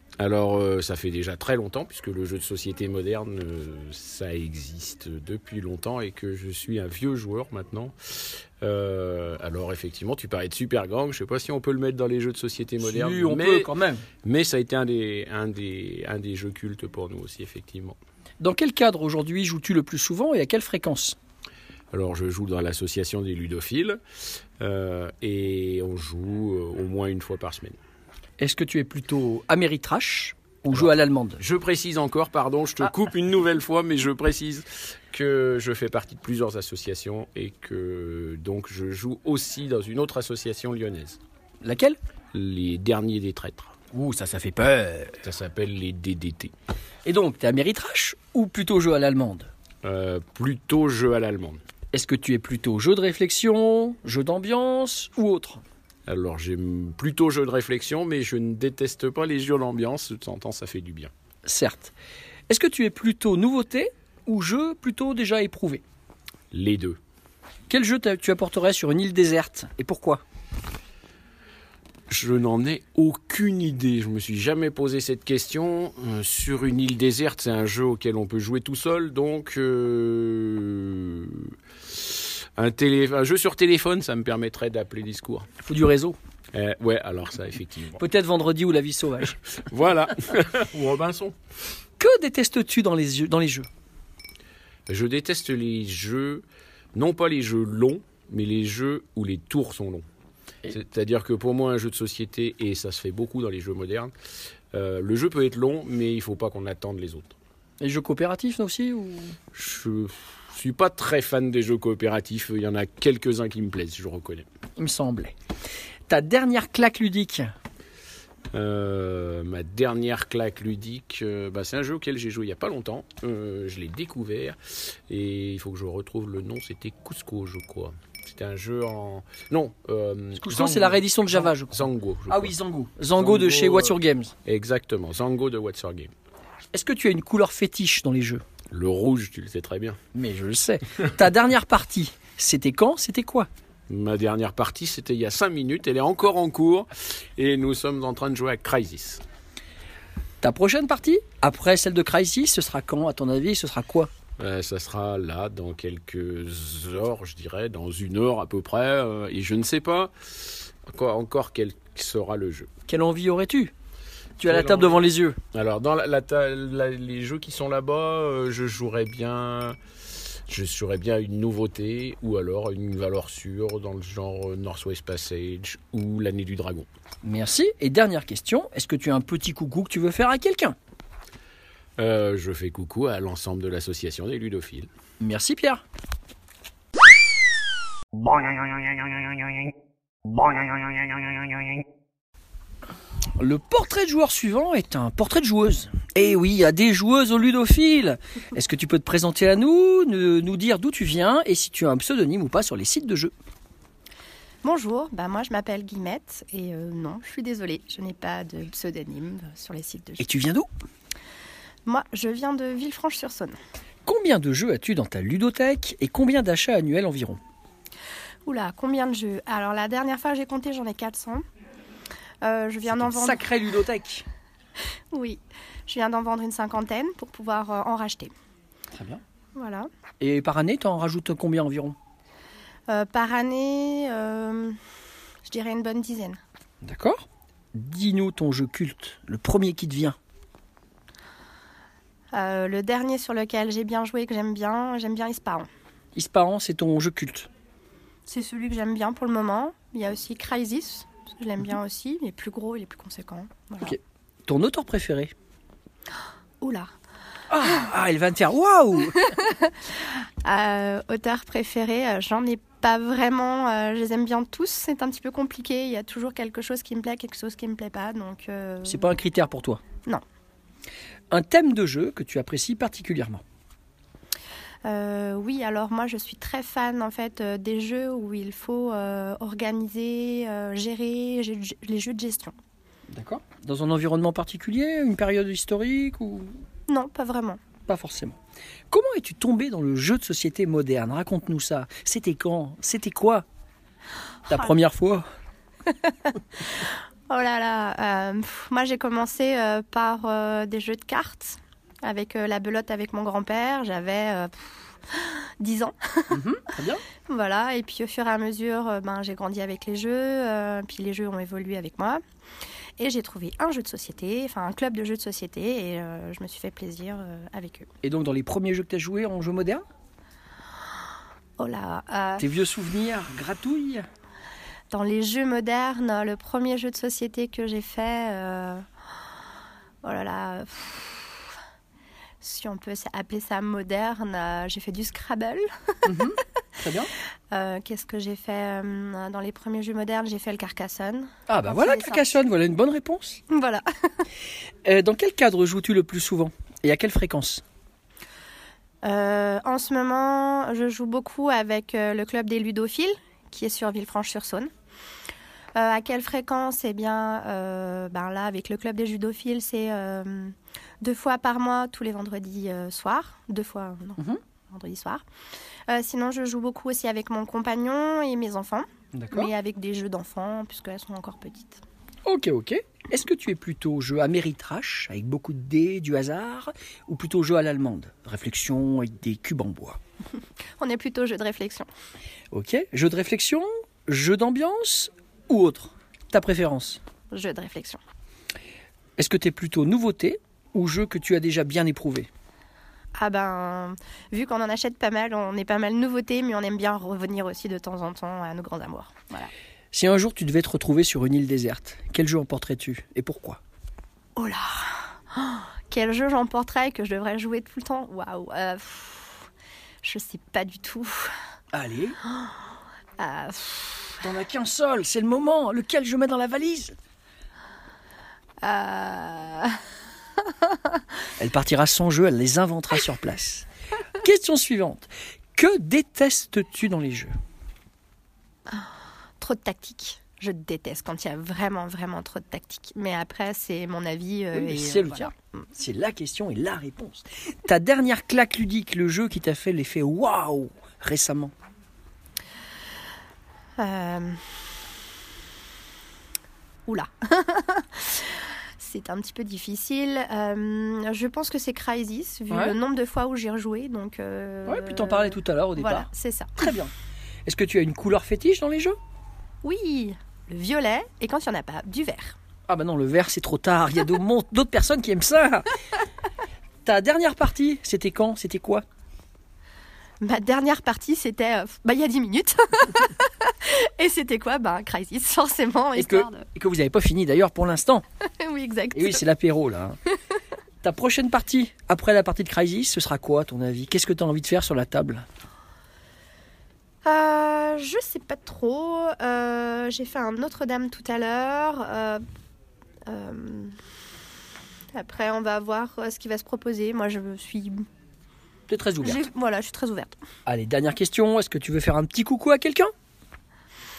Alors, euh, ça fait déjà très longtemps, puisque le jeu de société moderne, euh, ça existe depuis longtemps et que je suis un vieux joueur maintenant. Euh, alors, effectivement, tu parlais de Super Gang, je sais pas si on peut le mettre dans les jeux de société moderne. mais- même. Mais ça a été un des, un des, un des jeux cultes pour nous aussi, effectivement. Dans quel cadre aujourd'hui joues-tu le plus souvent et à quelle fréquence Alors, je joue dans l'association des ludophiles euh, et on joue euh, au moins une fois par semaine. Est-ce que tu es plutôt améritrash ou jeu à l'allemande Je précise encore, pardon, je te coupe une nouvelle fois, mais je précise que je fais partie de plusieurs associations et que donc je joue aussi dans une autre association lyonnaise, Laquelle les derniers des traîtres. Ouh, ça, ça fait peur. Ça s'appelle les DDT. Et donc, t'es améritrash ou plutôt jeu à l'allemande Euh, plutôt jeu à l'allemande. Est-ce que tu es plutôt jeu de réflexion, jeu d'ambiance ou autre Alors j'aime plutôt jeu de réflexion, mais je ne déteste pas les jeux d'ambiance, de temps en temps ça fait du bien. Certes. Est-ce que tu es plutôt nouveauté ou jeu plutôt déjà éprouvé Les deux. Quel jeu t'a- tu apporterais sur une île déserte et pourquoi Je n'en ai aucune idée, je me suis jamais posé cette question. Euh, sur une île déserte, c'est un jeu auquel on peut jouer tout seul, donc euh, un, télé- un jeu sur téléphone, ça me permettrait d'appeler discours. Il faut du réseau. Euh, ouais, alors ça effectivement. Peut-être Vendredi ou La vie sauvage. voilà. Ou Robinson. que détestes-tu dans les, yeux- dans les jeux Je déteste les jeux, non pas les jeux longs, mais les jeux où les tours sont longs. Et- C'est-à-dire que pour moi, un jeu de société, et ça se fait beaucoup dans les jeux modernes, euh, le jeu peut être long, mais il ne faut pas qu'on attende les autres. Les jeux coopératifs non, aussi ou... Je suis pas très fan des jeux coopératifs, il y en a quelques-uns qui me plaisent, je reconnais. Il me semblait. Ta dernière claque ludique, Euh, ma dernière claque ludique, euh, bah, c'est un jeu auquel j'ai joué il n'y a pas longtemps. Euh, je l'ai découvert et il faut que je retrouve le nom. C'était Cusco, je crois. C'était un jeu en. Non. euh, Cusco, c'est la Zango. réédition de Java, je crois. Zango. je Ah crois. oui, Zango. Zango euh, de Zango, chez What's Your Games. Exactement. Zango de What's Your Game. Est-ce que tu as une couleur fétiche dans les jeux Le rouge, tu le sais très bien. Mais je le sais. Ta dernière partie, c'était quand C'était quoi Ma dernière partie, c'était il y a 5 minutes. Elle est encore en cours et nous sommes en train de jouer à Crisis. Ta prochaine partie, après celle de Crisis, ce sera quand À ton avis, ce sera quoi Euh, ça sera là dans quelques heures, je dirais, dans une heure à peu près. euh, et je ne sais pas encore, encore quel sera le jeu. Quelle envie aurais-tu Tu as la Quelle table envie devant les yeux. Alors, dans la, la ta- la- les jeux qui sont là-bas, euh, je jouerais bien. Je jouerais bien une nouveauté ou alors une valeur sûre dans le genre euh, Northwest Passage ou l'année du dragon. Merci. Et dernière question, est-ce que tu as un petit coucou que tu veux faire à quelqu'un Euh, je fais coucou à l'ensemble de l'association des ludophiles. Merci Pierre. Le portrait de joueur suivant est un portrait de joueuse. Eh oui, il y a des joueuses au ludophile. Est-ce que tu peux te présenter à nous, ne- nous dire d'où tu viens et si tu as un pseudonyme ou pas sur les sites de jeux Bonjour, bah moi je m'appelle Guimette et euh, non, je suis désolée, je n'ai pas de pseudonyme sur les sites de Et jeux. tu viens d'où Moi, je viens de Villefranche-sur-Saône. Combien de jeux as-tu dans ta ludothèque et combien d'achats annuels environ Oula, combien de jeux Alors la dernière fois j'ai compté, j'en ai 400. Euh, je viens d'en vendre. ludothèque. Oui, je viens d'en vendre une cinquantaine pour pouvoir euh, en racheter. Très bien. Voilà. Et par année, tu en rajoutes combien environ Euh, par année, euh, je dirais une bonne dizaine. D'accord. Dis-nous ton jeu culte, le premier qui te vient. Euh, le dernier sur lequel j'ai bien joué, que j'aime bien, j'aime bien Ispahan. Ispahan, c'est ton jeu culte. C'est celui que j'aime bien pour le moment. Il y a aussi Crisis, je l'aime bien aussi, mais plus gros, il est plus conséquent. Voilà. Ok. Ton auteur préféré Oula. Ah, ah, elle va me faire waouh Euh, auteur préféré, euh, j'en ai pas vraiment. euh, je les aime bien tous. C'est un petit peu compliqué. Il y a toujours quelque chose qui me plaît, quelque chose qui me plaît pas. Donc. euh, C'est pas un critère pour toi Non. Un thème de jeu que tu apprécies particulièrement. euh, oui, alors moi je suis très fan en fait euh, des jeux où il faut euh, organiser, euh, gérer j'ai- j'ai- les jeux de gestion. D'accord. Dans un environnement particulier, une période historique ou Non, pas vraiment. pas forcément. Comment es-tu tombé dans le jeu de société moderne Raconte-nous ça. C'était quand C'était quoi Ta Oh. première fois Oh là là, euh, pff, moi j'ai commencé euh, par euh, des jeux de cartes avec euh, la belote avec mon grand-père. J'avais euh, pff, 10 ans. Mhm, Très bien. Voilà, et puis au fur et à mesure, euh, ben, j'ai grandi avec les jeux, euh, puis les jeux ont évolué avec moi. Et j'ai trouvé un jeu de société, enfin un club de jeux de société, et euh, je me suis fait plaisir euh, avec eux. Et donc, dans les premiers jeux que tu as joués en jeu moderne Oh là, euh, Tes vieux souvenirs gratouillent dans les jeux modernes, le premier jeu de société que j'ai fait, euh, oh là là, pff, si on peut appeler ça moderne, euh, j'ai fait du Scrabble. Mhm, Très bien. Euh, Qu'est-ce que j'ai fait euh, dans les premiers jeux modernes J'ai fait le Carcassonne. Ah bah Enfin, voilà ça. Carcassonne, voilà une bonne réponse. Voilà. Euh, dans quel cadre joues-tu le plus souvent Et à quelle fréquence Euh, en ce moment, je joue beaucoup avec euh, le club des ludophiles, qui est sur Villefranche-sur-Saône. Euh, à quelle fréquence Eh bien, euh, ben là, avec le club des ludophiles, c'est euh, deux fois par mois, tous les vendredis euh, soirs. Deux fois, euh, non, Mhm. vendredi soir. Euh, sinon, je joue beaucoup aussi avec mon compagnon et mes enfants, mais avec des jeux d'enfants, puisqu'elles sont encore petites. Ok, ok. Est-ce que tu es plutôt jeu améritrache, avec beaucoup de dés, du hasard, ou plutôt jeu à l'allemande Réflexion avec des cubes en bois. On est plutôt jeu de réflexion. Ok. Jeu de réflexion, jeu d'ambiance ou autre Ta préférence Jeu de réflexion. Est-ce que tu es plutôt nouveauté ou jeu que tu as déjà bien éprouvé Ah ben, vu qu'on en achète pas mal, on est pas mal nouveauté, mais on aime bien revenir aussi de temps en temps à nos grands amours. Voilà. Si un jour tu devais te retrouver sur une île déserte, quel jeu emporterais-tu et pourquoi Oh là Oh, Quel jeu j'emporterais et que je devrais jouer tout le temps Waouh euh, pff, Je sais pas du tout. Allez, Ah, pff, t'en as qu'un seul, c'est le moment. Lequel je mets dans la valise Euh, Elle partira sans jeu, elle les inventera sur place. Question suivante. Que détestes-tu dans les jeux trop de tactique. Je déteste quand il y a vraiment, vraiment trop de tactique. Mais après, c'est mon avis. euh, Oui, mais et, c'est euh, le voilà. tien. C'est la question et la réponse. Ta dernière claque ludique, le jeu qui t'a fait l'effet waouh récemment. Euh, Oula. c'est un petit peu difficile. Euh, je pense que c'est Crysis, vu Ouais. le nombre de fois où j'ai rejoué. Donc, euh, Ouais, puis t'en parlais tout à l'heure au départ. Voilà, c'est ça. Très bien. Est-ce que tu as une couleur fétiche dans les jeux Oui, le violet, et quand il n'y en a pas, du vert. Ah bah non, le vert c'est trop tard, il y a d'autres mon- d'autres personnes qui aiment ça. Ta dernière partie, c'était quand C'était quoi Ma dernière partie, c'était euh, bah, il y a 10 minutes. et c'était quoi bah, Crysis, forcément. Et histoire de- Et que vous n'avez pas fini d'ailleurs pour l'instant. oui, exact. Et oui, c'est l'apéro là. hein. Ta prochaine partie, après la partie de Crisis, ce sera quoi à ton avis Qu'est-ce que tu as envie de faire sur la table Euh, je sais pas trop. Euh, J'ai fait un Notre-Dame tout à l'heure. Euh, euh, après, on va voir euh, ce qui va se proposer. Moi, je me suis. T'es très ouvert. j'ai- Voilà, je suis très ouverte. Allez, dernière question. Est-ce que tu veux faire un petit coucou à quelqu'un